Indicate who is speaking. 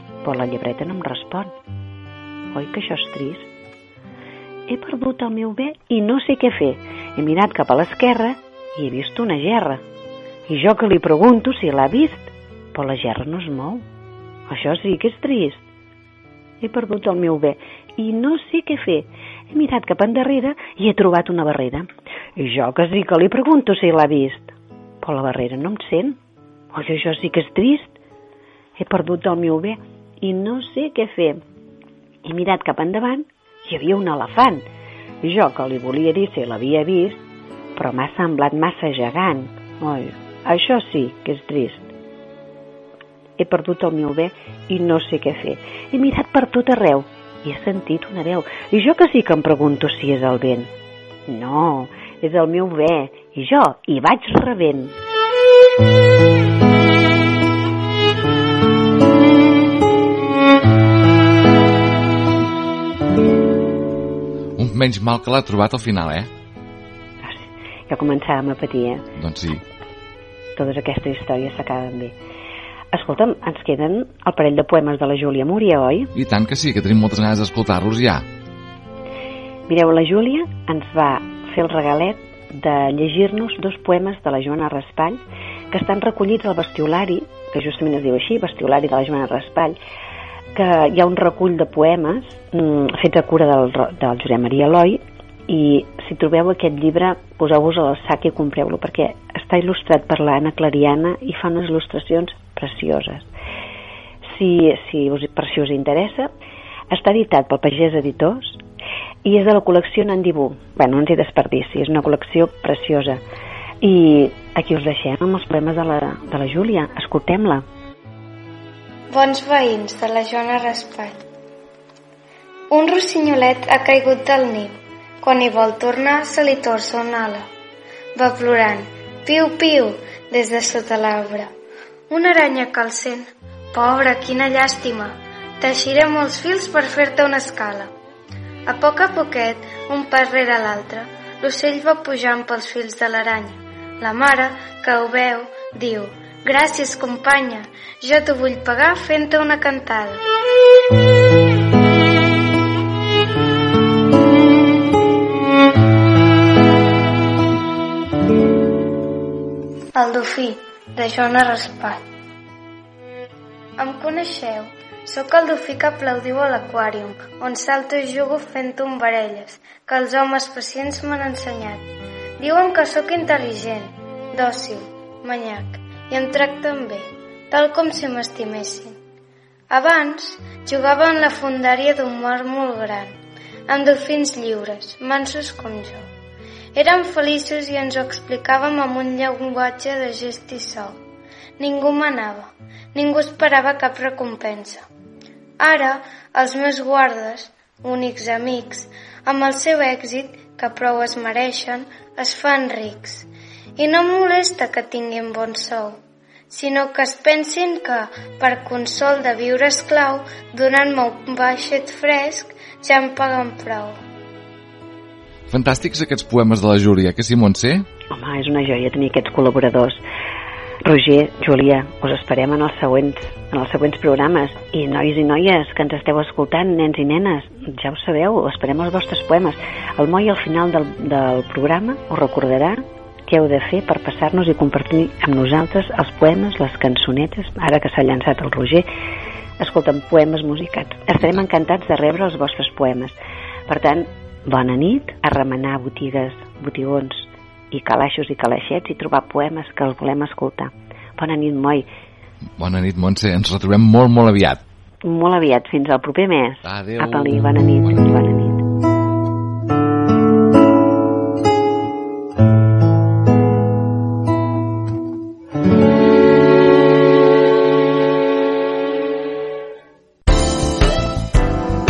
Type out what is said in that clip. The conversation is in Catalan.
Speaker 1: però la llebreta no em respon. Oi que això és trist? He perdut el meu bé i no sé què fer. He mirat cap a l'esquerra i he vist una gerra. I jo que li pregunto si l'ha vist, però la gerra no es mou. Això sí que és trist. He perdut el meu bé i no sé què fer. He mirat cap endarrere i he trobat una barrera. I jo que sí que li pregunto si l'ha vist, però la barrera no em sent. Oi, això sí que és trist. He perdut el meu bé i no sé què fer. He mirat cap endavant hi havia un elefant. Jo que li volia dir si l'havia vist, però m'ha semblat massa gegant. Oi, això sí que és trist. He perdut el meu bé i no sé què fer. He mirat per tot arreu i he sentit una veu. I jo que sí que em pregunto si és el vent. No, és el meu bé i jo hi vaig rebent.
Speaker 2: Un menys mal que l'ha trobat al final, eh?
Speaker 1: Ja començàvem a patir, eh?
Speaker 2: Doncs sí.
Speaker 1: Totes aquestes històries s'acaben bé. Escolta'm, ens queden el parell de poemes de la Júlia Múria, oi?
Speaker 2: I tant que sí, que tenim moltes ganes d'escoltar-los ja.
Speaker 1: Mireu, la Júlia ens va fer el regalet de llegir-nos dos poemes de la Joana Raspall que estan recollits al bestiolari, que justament es diu així, bestiolari de la Joana Raspall, que hi ha un recull de poemes mm, fets a cura del, del Josep Maria Eloi i si trobeu aquest llibre poseu-vos al sac i compreu-lo perquè està il·lustrat per l'Anna Clariana i fa unes il·lustracions precioses. Si, si us, per si us interessa, està editat pel Pagès Editors i és de la col·lecció Nandibú. Bé, no ens hi desperdici, és una col·lecció preciosa. I aquí us deixem amb els poemes de la, de la Júlia. Escoltem-la.
Speaker 3: Bons veïns de la Joana Raspall. Un rossinyolet ha caigut del niu. Quan hi vol tornar, se li torça una ala. Va plorant, piu, piu, des de sota l'arbre. Una aranya sent. Pobra, quina llàstima. Teixiré molts fils per fer-te una escala. A poc a poquet, un pas rere l'altre, l'ocell va pujant pels fils de l'aranya. La mare, que ho veu, diu «Gràcies, companya, jo t'ho vull pagar fent-te una cantada». El dofí, de Joana Raspall. Em coneixeu? Sóc el dofí que aplaudiu a l'aquàrium, on salto i jugo fent tombarelles, que els homes pacients m'han ensenyat. Diuen que sóc intel·ligent, dòcil, manyac, i em tracten bé, tal com si m'estimessin. Abans jugava en la fundària d'un mar molt gran, amb dofins lliures, mansos com jo. Érem feliços i ens ho explicàvem amb un llenguatge de gest i so. Ningú manava, ningú esperava cap recompensa. Ara, els meus guardes, únics amics, amb el seu èxit, que prou es mereixen, es fan rics. I no molesta que tinguin bon sou, sinó que es pensin que, per consol de viure esclau, donant-me un baixet fresc, ja em paguen prou.
Speaker 2: Fantàstics aquests poemes de la Júlia, que sí, Montse?
Speaker 1: Home, és una joia tenir aquests col·laboradors. Roger, Júlia, us esperem en els següents, en els següents programes. I nois i noies que ens esteu escoltant, nens i nenes, ja ho sabeu, esperem els vostres poemes. El Moi al final del, del programa us recordarà què heu de fer per passar-nos i compartir amb nosaltres els poemes, les cançonetes, ara que s'ha llançat el Roger, escolta'm, poemes musicats. Estarem encantats de rebre els vostres poemes. Per tant, bona nit, a remenar botigues, botigons i calaixos i calaixets i trobar poemes que els volem escoltar. Bona nit, Moi.
Speaker 2: Bona nit, Montse. Ens retrobem molt, molt aviat.
Speaker 1: Molt aviat, fins al proper mes.
Speaker 2: Adéu.
Speaker 1: Apa-li, bona nit. Bona nit. Bona nit.